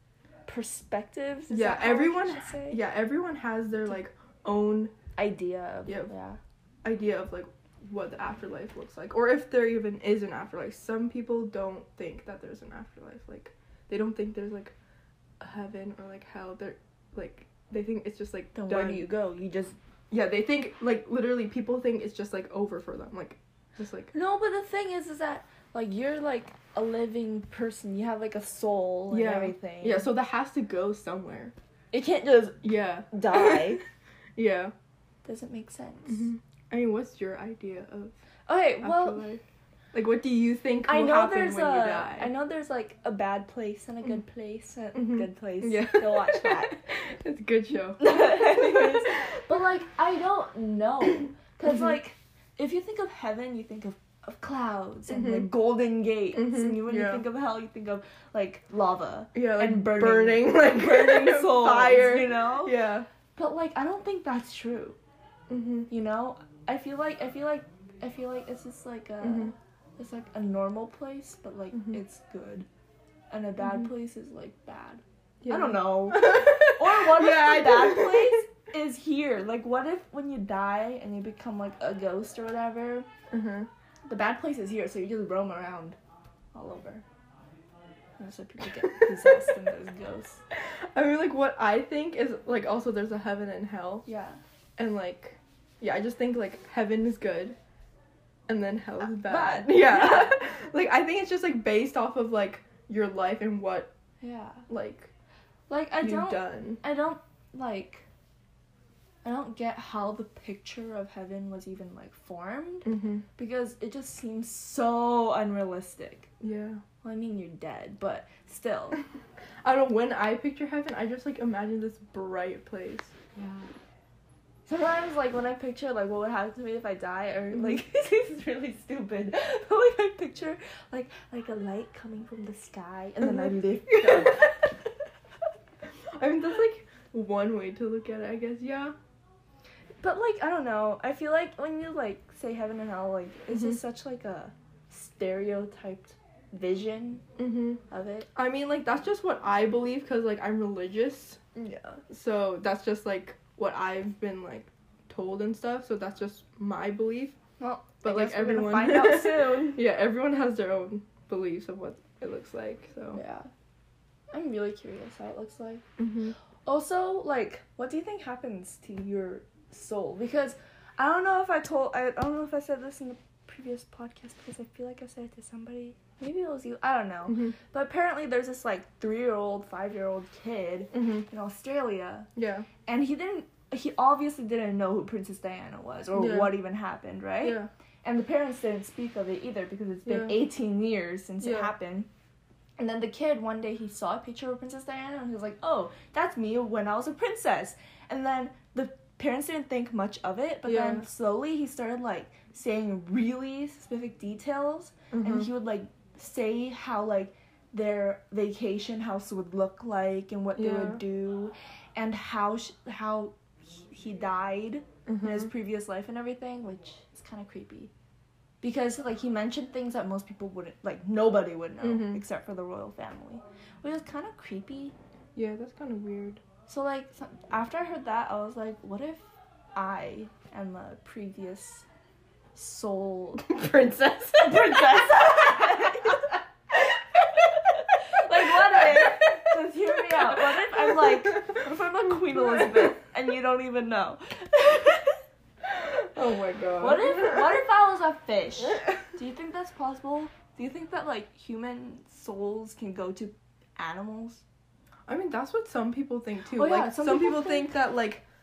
perspectives. is Mm-hmm. yeah, that how everyone. I should say? Yeah, everyone has their like own idea of Yep. yeah. idea of like what the afterlife looks like, or if there even is an afterlife. Some people don't think that there's an afterlife. Like they don't think there's like a heaven or like hell. They're like they think it's just like Then where done. do you go? You just Yeah, they think like literally people think it's just like over for them, like just like No, but the thing is is that like you're like a living person. You have like a soul and Yeah. everything. yeah. So that has to go somewhere. it can't just Yeah, die. yeah. Doesn't make sense. I mean, what's your idea of Okay, well, afterlife? Mm-hmm. like, what do you think will I know happen there's when a you die? I know there's like a bad place and a good place and Mhm. good place. Yeah, Go watch that. it's a good show. Anyways, but like I don't know because Mhm. like if you think of heaven, you think of of clouds and the Mhm. golden gates, and Mhm, you, when you yeah. think of hell, you think of like lava, Yeah, like And burning- burning, like burning souls, fire. you know. Yeah. But like I don't think that's true. Mm-hmm. You know, I feel like I feel like I feel like it's just like a Mhm. it's like a normal place, but like Mhm. it's good, and a bad place is like bad. Yeah. I don't know. or Or what yeah, if I the bad don't- place is here? Like, what if when you die and you become like a ghost or whatever, Mhm. the bad place is here, so you just roam around all over. And so people get possessed and there's ghosts. I mean, like, what I think is like also there's a heaven and hell. Yeah. and like yeah i just think like heaven is good and then hell Uh, is bad, bad. yeah like i think it's just like based off of like your life and what Yeah. like Like I you've don't. done I don't like. I don't get how the picture of heaven was even like formed mm-hmm. because it just seems so unrealistic. yeah Well, I mean you're dead, but still. i don't when i picture heaven i just like imagine this bright place Yeah. Sometimes, like when I picture like what would happen to me if I die, or Mhm. like this is really stupid, but like I picture like like a light coming from the sky, and then I Mhm. lift up. i mean that's like one way to look at it i guess yeah But like I don't know, I feel like when you like say heaven and hell, like it's just Mm-hmm. such like a stereotyped vision mm-hmm. of it. i mean like that's just what i believe because like i'm religious Yeah. so that's just like what i've been like told and stuff so that's just my belief Well, But, I like, guess we're gonna everyone- find out soon. Yeah, everyone has their own beliefs of what it looks like. So. yeah. I'm really curious how it looks like. Mm-hmm. Also, like, what do you think happens to your soul? Because I don't know if I told, I don't know if I said this in the previous podcast because I feel like I said it to somebody. Maybe it was you. I don't know. Mhm. But apparently, there's this like three year old, five year old kid Mhm. in Australia, Yeah. and he didn't. He obviously didn't know who Princess Diana was or Yeah. what even happened, right? Yeah. And the parents didn't speak of it either because it's been Yeah. 18 years since it Yeah. happened. And then the kid one day he saw a picture of Princess Diana and he was like, "Oh, that's me when I was a princess." And then the parents didn't think much of it, but Yeah. then slowly he started like saying really specific details Mm-hmm. and he would like say how like their vacation house would look like and what they would Yeah. do and how sh- how he, he died in his Mhm. previous life and everything, which is kind of creepy. Because like he mentioned things that most people wouldn't, like nobody would know Mhm. except for the royal family, which is kind of creepy. Yeah, that's kind of weird. So like so- after I heard that, I was like, what if I am a previous soul Princess. princess? like what if? Just hear me out. What if I'm like, what if I'm a Queen Elizabeth and you don't even know? Oh my god. What if what if I was a fish? Do you think that's possible? Do you think that like human souls can go to animals? I mean, that's what some people think too. Oh, yeah, like some, people, think, that like